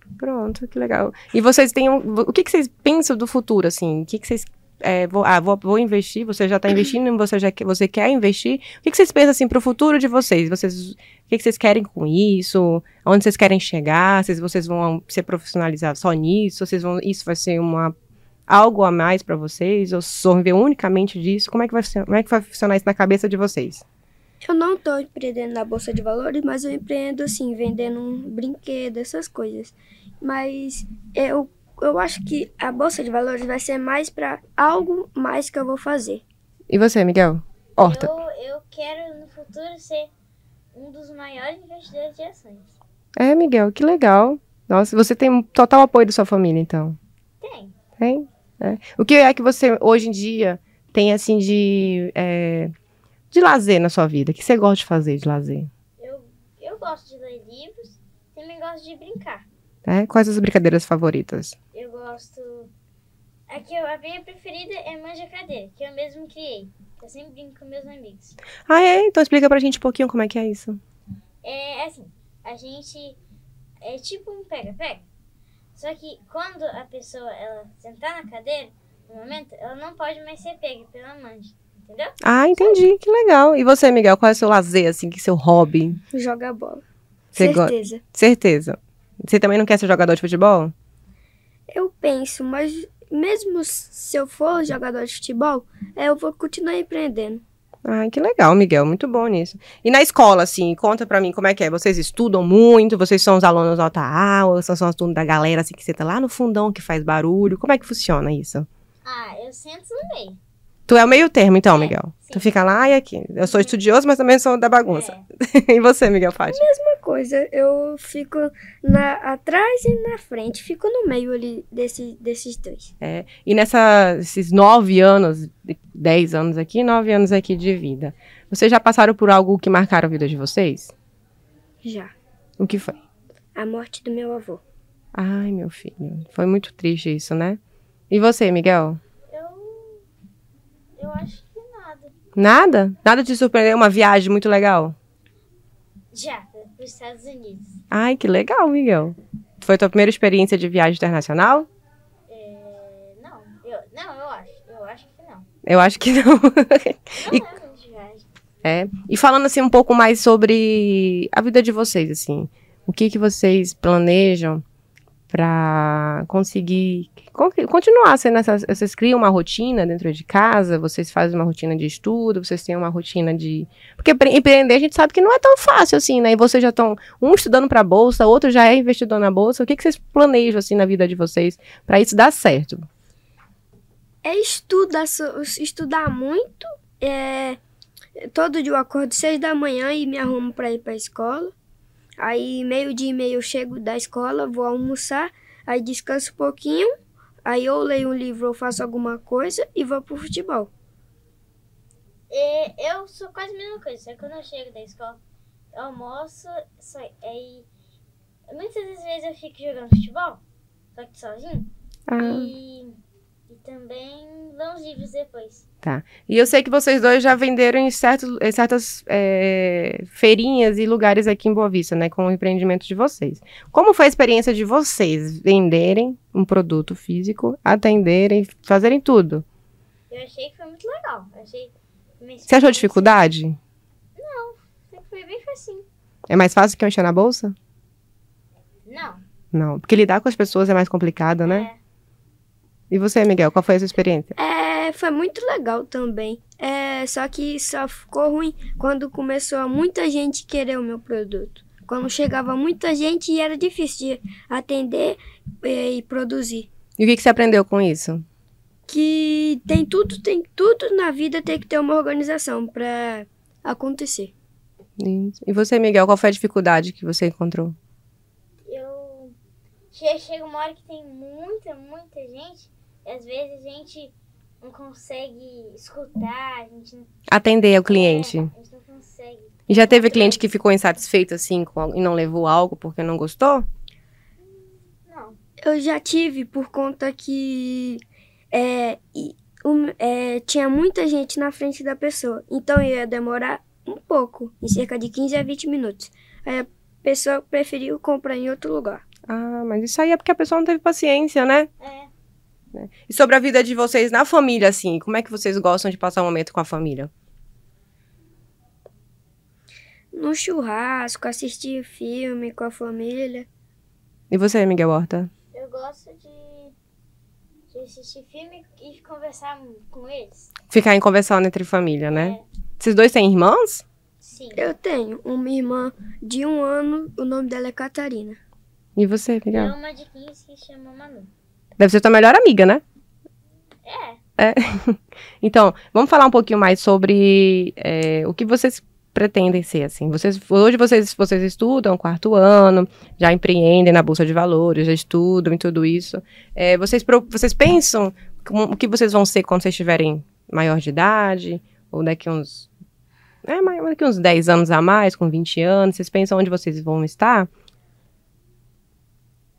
Pronto, que legal. E vocês têm um... O que, que vocês pensam do futuro, assim? O que, que vocês... é, vou, ah, vou, vou investir, você já tá investindo, você já que- você quer investir. O que, que vocês pensam, assim, pro futuro de vocês? vocês o que, que vocês querem com isso? Onde vocês querem chegar? Se vocês vão se profissionalizar só nisso? Vocês vão, isso vai ser uma... Algo a mais pra vocês? Ou só viver unicamente disso? Como é, que vai, funcionar- como é que vai funcionar isso na cabeça de vocês? Eu não tô empreendendo na bolsa de valores, mas eu empreendo assim, vendendo um brinquedo, essas coisas. Mas eu, eu acho que a bolsa de valores vai ser mais pra algo mais que eu vou fazer. E você, Miguel? Horta. Eu, eu quero no futuro ser um dos maiores investidores de ações. É, Miguel, que legal. Nossa, você tem um total apoio da sua família, então. Tem. Tem? É. O que é que você, hoje em dia, tem, assim, de... é, de lazer na sua vida? O que você gosta de fazer de lazer? Eu, eu gosto de ler livros, também gosto de brincar. É? Quais as brincadeiras favoritas? Eu gosto. A, que eu- a minha preferida é Manja Cadeira, que eu mesmo criei. Eu sempre brinco com meus amigos. Ah, é? Então explica pra gente um pouquinho como é que é isso. É assim, a gente. É tipo um pega-pega. Só que quando a pessoa ela sentar na cadeira, no momento, ela não pode mais ser pega pela manja. Entendeu? Ah, entendi. Que legal. E você, Miguel, qual é o seu lazer, assim, que seu hobby? Jogar bola. Você gosta? Certeza. Certeza. Você também não quer ser jogador de futebol? Eu penso, mas mesmo se eu for jogador de futebol, eh, eu vou continuar empreendendo. Ai, que legal, Miguel, muito bom nisso. E na escola, assim, conta pra mim como é que é. Vocês estudam muito, vocês são os alunos nota A, ou são só os alunos da galera, assim, que senta lá no fundão, que faz barulho. Como é que funciona isso? Ah, eu sento no meio. Tu é o meio termo, então, Miguel? Sim. Tu fica lá e aqui. Eu sou estudioso, mas também sou da É, bagunça. e você, Miguel Fátima? Uma coisa, eu fico na, atrás e na frente, fico no meio ali desse, desses dois. E nessa, esses nove anos, dez anos aqui, nove anos aqui de vida, vocês já passaram por algo que marcaram a vida de vocês? Já. O que foi? A morte do meu avô. Ai, meu filho, foi muito triste isso, né? E você, Miguel? Eu. Eu acho que nada. Nada? Nada te surpreendeu? Uma viagem muito legal? Já, para os Estados Unidos. Ai, que legal, Miguel. Foi tua primeira experiência de viagem internacional? É, não, eu, não, eu acho. Eu acho que não. Eu acho que não. Não E- lembro de viagem. É. E falando assim um pouco mais sobre a vida de vocês, assim, o que que vocês planejam para conseguir con- continuar sendo essas, vocês criam uma rotina dentro de casa, vocês fazem uma rotina de estudo, vocês têm uma rotina de porque empre- empreender a gente sabe que não é tão fácil assim, né? E vocês já estão um estudando para bolsa, outro já é investidor na bolsa. O que que vocês planejam assim na vida de vocês para isso dar certo? É estudar, so- estudar muito. É, todo dia eu acordo seis da manhã e me arrumo para ir para escola. Aí, meio dia e meio, eu chego da escola, vou almoçar, aí descanso um pouquinho. Aí, eu leio um livro ou faço alguma coisa e vou pro futebol. É, eu sou quase a mesma coisa, só que quando eu chego da escola, eu almoço, só, aí. Muitas das vezes eu fico jogando futebol, só que sozinho. Ah, E, e também vão os livros depois. E eu sei que vocês dois já venderam em, certos, em certas eh, feirinhas e lugares aqui em Boa Vista, né? Com o empreendimento de vocês. Como foi a experiência de vocês venderem um produto físico, atenderem, fazerem tudo? Eu achei que foi muito legal. eu Achei minha Você achou experiência- dificuldade? Só que Foi bem facinho. É mais fácil que eu encher na bolsa? Não. Não, porque lidar com as pessoas é mais complicado, né? É, E você, Miguel, qual foi a sua experiência? É, foi muito legal também. É, só que só ficou ruim quando começou a muita gente querer o meu produto. Quando chegava muita gente e era difícil de atender é, e produzir. E o que, que você aprendeu com isso? Que tem tudo, tem tudo na vida tem que ter uma organização pra acontecer. E e você, Miguel, qual foi a dificuldade que você encontrou? eu. che- Chega uma hora que tem muita, muita gente. E às vezes a gente não consegue escutar, a gente não, Atender ao cliente. a gente não consegue. E já teve cliente que ficou insatisfeito assim com al- e não levou algo porque não gostou? Não. Eu já tive por conta que é, e um- é, tinha muita gente na frente da pessoa. Então ia demorar um pouco, em cerca de 15 a 20 minutos. Aí a pessoa preferiu comprar em outro lugar. Ah, mas isso aí é porque a pessoa não teve paciência, né? É. E sobre a vida de vocês na família, assim, como é que vocês gostam de passar o momento com a família? No churrasco, assistir filme com a família. E você, Miguel Horta? Eu gosto de, de assistir filme e conversar com eles. Ficar em conversando entre família, né? Vocês dois têm irmãos? Sim. Eu tenho uma irmã de um ano, o nome dela é Catarina. E você, É Miguel? uma de 15 que chama Manu. Deve ser tua melhor amiga, né? É. Então, vamos falar um pouquinho mais sobre é, o que vocês pretendem ser, assim. Vocês, hoje vocês, vocês estudam quarto ano, já empreendem na Bolsa de Valores, já estudam e tudo isso. É, vocês, pro- vocês pensam como- o que vocês vão ser quando vocês tiverem maior de idade? Ou daqui uns... É, mais- daqui uns 10 anos a mais, com 20 anos, vocês pensam onde vocês vão estar?